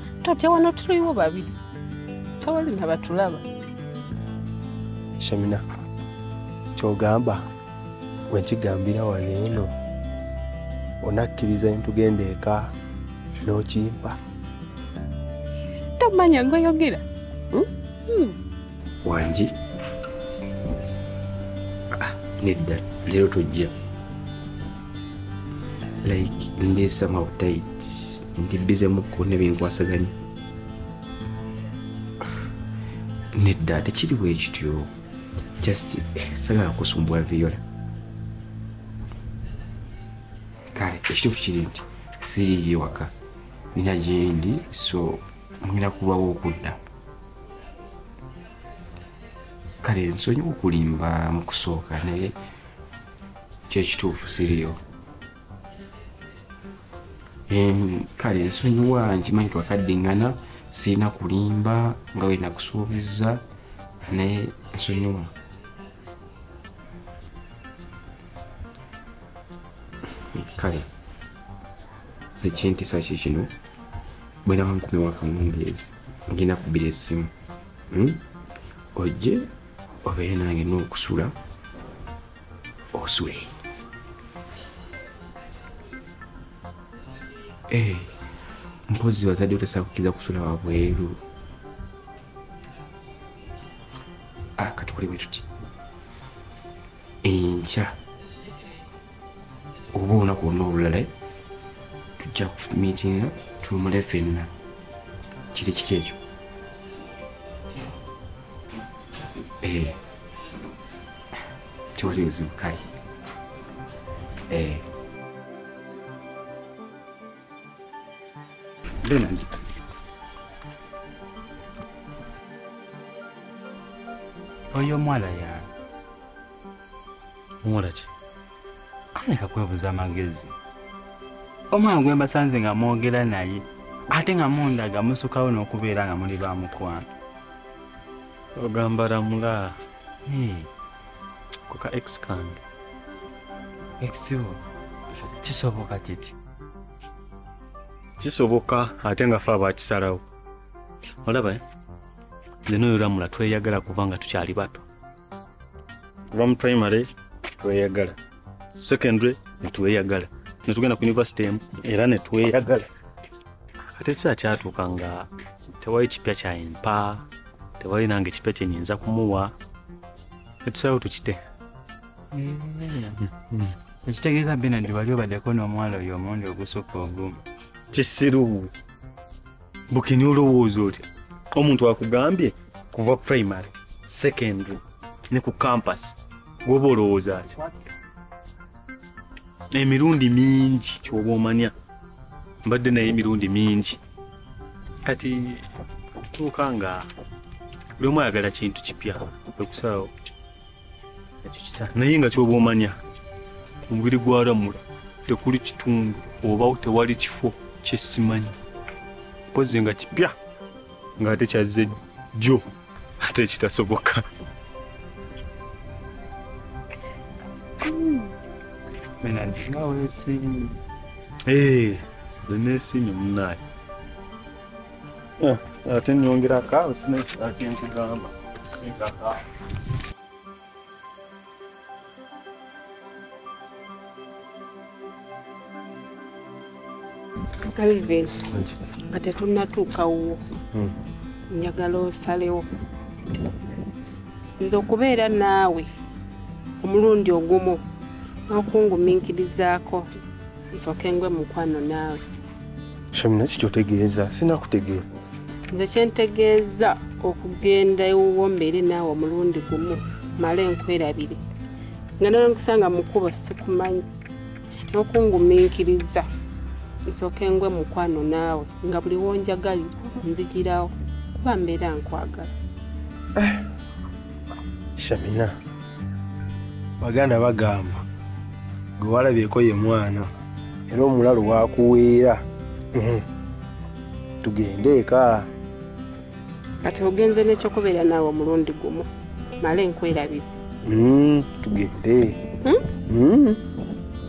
Totya wano tuliwo babiri. Tewali na batulaba. shamina kyogamba wenkigambira wano eno onakkiriza ntugenda eka n'okimpa Tomanya gweyogera. Wangi Ah, nedda leero tojja like ndi somehow tight ndi bizemukko nebinkwasaganya nedda tekiri bwe kityo just sagala kusumbwa viola. Kale ekituufu kiri nti siriiyo waka. Nina gyendi so ngina kubawo okudda kale nsonyiwa okulimba mu kusooka naye kyekituufu siriyo. Kale nsonyiwa nkimanyi twakaddiŋŋana sirina kulimba nga wena kusuubiza naye nsonyiwa kale nze kyentisa ki kino? Bwena wankume wakamwongeezi ngina kubira essimu Hmm? ojje obeere nange n'okusula osule. Eh, mpozi bazadde otasakukkiza kusula wabweru Ah, katukole bwe tuti. Enkya. Oba olunaku lwonna olulala tujja kumiitinga tuwumule ffenna. Kiri kiti ekyo tewali buzibu kale Eh. Benard. Oyo omwala yaani muwala ki aleka kwebuza amagezi omwana gwe mbasanze nga mwogera naye ate nga mundaga musukawo n'okubeera nga muli bamukwano ogamba lamula Eh, kuka excand ekisibo kisoboka kityo kisoboka ate nga fe abakisalawo olaba eh? nze noyo lamula tweyagala kuva nga tukyali bato. Kuva mu primary tweyagala. Secondary netweyagala netugenda ku university emu era netweyagala ate ekiseera kyatuuka nga tewali kipya kyayimpa tewali nange ekipya kyenyinza kumuwa. Netusalawo tukite. Ekitegeeza benard wali obaddeko n'omwala oyo omundi ogusukka ogumu. Kisiru bukini olowooza oti omuntu akugambye kuva primary secondary ne ku campus gwoba olowooza ki emirundi mingi kyoba omanya. Mbadde naye emirundi mingi. Kati tutuuka nga buli omu ayagala kintu kipya kita naye nga kyoba omanya omubiri gwalamula tekuli kitundu oba tewali kifo kyesimanyi. Mpozi nga kipya ng'ate kyazze jjo ate kitasoboka. Benard nga weesiimye Eh, nze neesiimye munnaye ate nyongera akaawo sinakyenkugamba Calvin nga tetunnatuukawo. Njagala osalewo. Nze okubeera naawe omulundi ogumu n'okungumiikirizaako nsooke ngwe mukwano naawe. Shamina kikyotegeeza sinakutegeera nze kyentegeeza okugenda ewuwo mbeere naawe omulundi gumu male nkwerabire. Nga nawe nkusanga mukubo sikumanyi. N'okungumiikiriza nsooke ngwe mukwano naawe nga buli wonjagali nzigirawo kuba mbeera nkwagala. Shamina baganda bagamba gwe walabyeko ye mwana era omulalo wakuweera Mhm. tugende eka kati ogenze nekyokubeera naawe omulundi gumu male nkwerabire. Mm, tugende. Hmm? Mm.